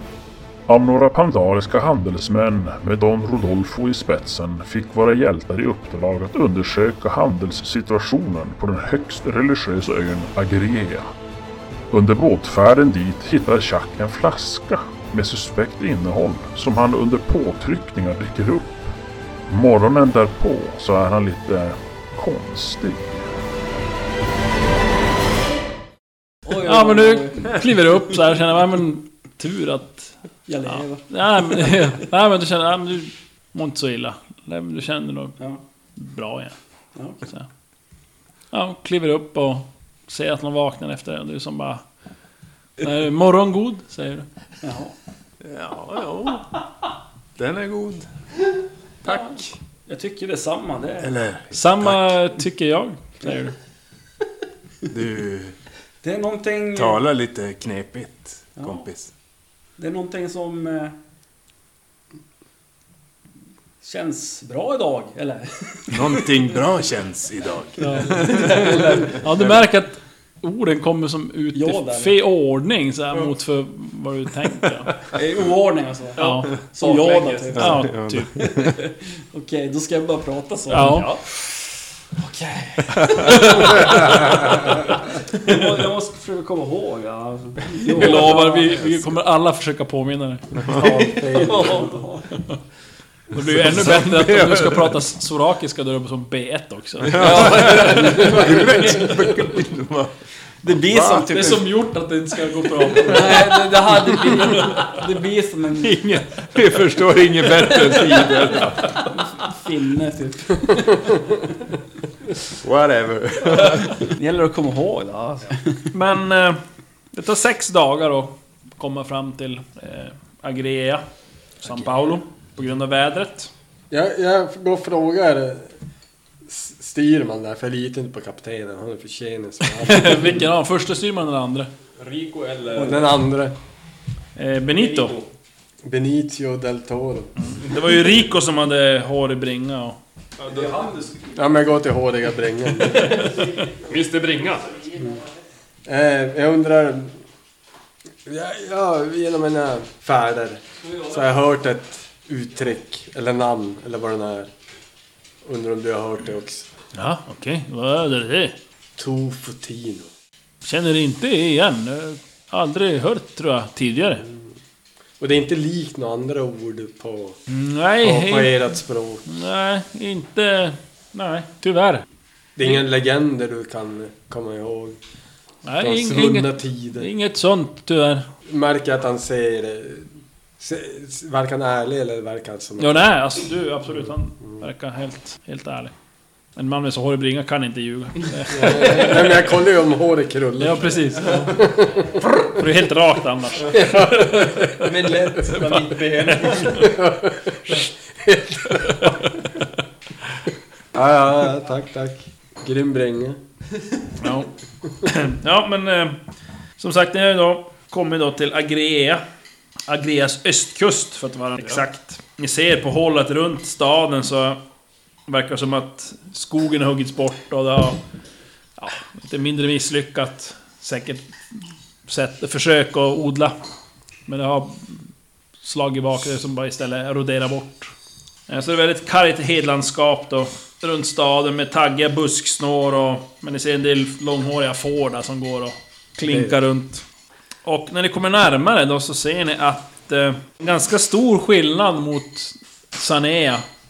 Av några pandariska handelsmän med Don Rodolfo i spetsen fick våra hjältar i uppdrag att undersöka handelssituationen på den högst religiösa ön Agria. Under båtfärden dit hittar Jack en flaska med suspekt innehåll som han under påtryckningar dricker upp. Morgonen därpå så är han lite konstig. Oj, Ja men oj, nu oj. kliver du upp så här och känner, ja men tur att... Jag lever. Nej men, nej, men du känner, nej, men du mår inte så illa. Nej, men du känner nog Ja. bra igen. Ja, okej. Så. här. Ja, kliver upp och ser att någon vaknar efter det. Du som bara... Nej, morgon god, säger du. Jaha. Ja, jo. Den är god. Tack. Jag tycker detsamma. Det är, Eller, Samma tycker jag, säger du. du det är någonting... talar lite knepigt, kompis. Det är någonting som... Eh, känns bra idag, eller? Någonting bra känns idag. Ja, du märker att orden kommer som ut Ja, i där. fel ordning så här, mot för vad du tänkte. I oordning alltså. Ja, Som jag då, typ. ja typ. Okej, då ska jag bara prata så. Ja. Okej. jag, må- jag måste försöka komma ihåg. Ja. Vi lovar, vi, vi kommer alla försöka påminna dig. Det blir ju ännu bättre att om du ska prata sorakiska då är det som B1 också. Det blir som Det är typ... som gjort att det inte ska gå bra. Nej, det, det, här, det, blir, det blir som en Vi förstår inget bättre tider. finne typ. Whatever. Det gäller att komma ihåg det. Alltså. Men eh, det tar sex dagar att komma fram till eh, Agrea, San Paolo, på grund av vädret. Jag, jag går och frågar s- styrman där, för jag litar inte på kaptenen. Han är för tjenis. Vilken av Första styrman eller andra? Rico Och eller... den andra, Eh, Benito. Benicio del Toro. Det var ju Rico som hade hår i bringa och... Ja, det är han du- Ja, men jag går till håriga brängen. Mr Bringa. Eh, jag undrar... Ja, ja, genom mina färder så har jag hört ett uttryck, eller namn, eller vad det är. Undrar om du har hört det också? Ja, okej. Vad är det? Tofutino. Känner inte igen. Eh, Aldrig hört tror jag tidigare. Mm, Och det är inte likt några andra ord på, Nej, på, på hej. ert språk. Nej, inte... Nej, tyvärr. Det är ingen legender du kan komma ihåg. Från Nej, ing- svunna inget, tider. inget sånt tyvärr. Märker att han ser... eh, se- s- Verkar han ärlig eller verkar han som... Ja, nej, alltså du absolut. Han verkar helt, helt ärlig. En man med så hårig bringa kan inte ljuga. Nej men jag kollar ju om håret krullar. Ja, precis. Ja. För det är helt rakt annars. Men lätt. Men inte ben. Ja, ja, ja, tack, tack. Grym bränga. Ja, ja men eh, som sagt, ni har ju då kommit då till Agrea. Agreas östkust för att vara exakt. Ni ser på hållet runt staden så verkar det som att skogen har huggits bort och det har ja, lite mindre misslyckat säkert sätt, försök att odla. Men det har slagit bak det som bara istället roderar bort. Eh, Så det är väldigt kargt hedlandskap då. Runt staden med taggiga busksnår och... Men ni ser en del långhåriga får där som går och klinkar runt. Och när ni kommer närmare då så ser ni att... Eh, ganska stor skillnad mot Sanea.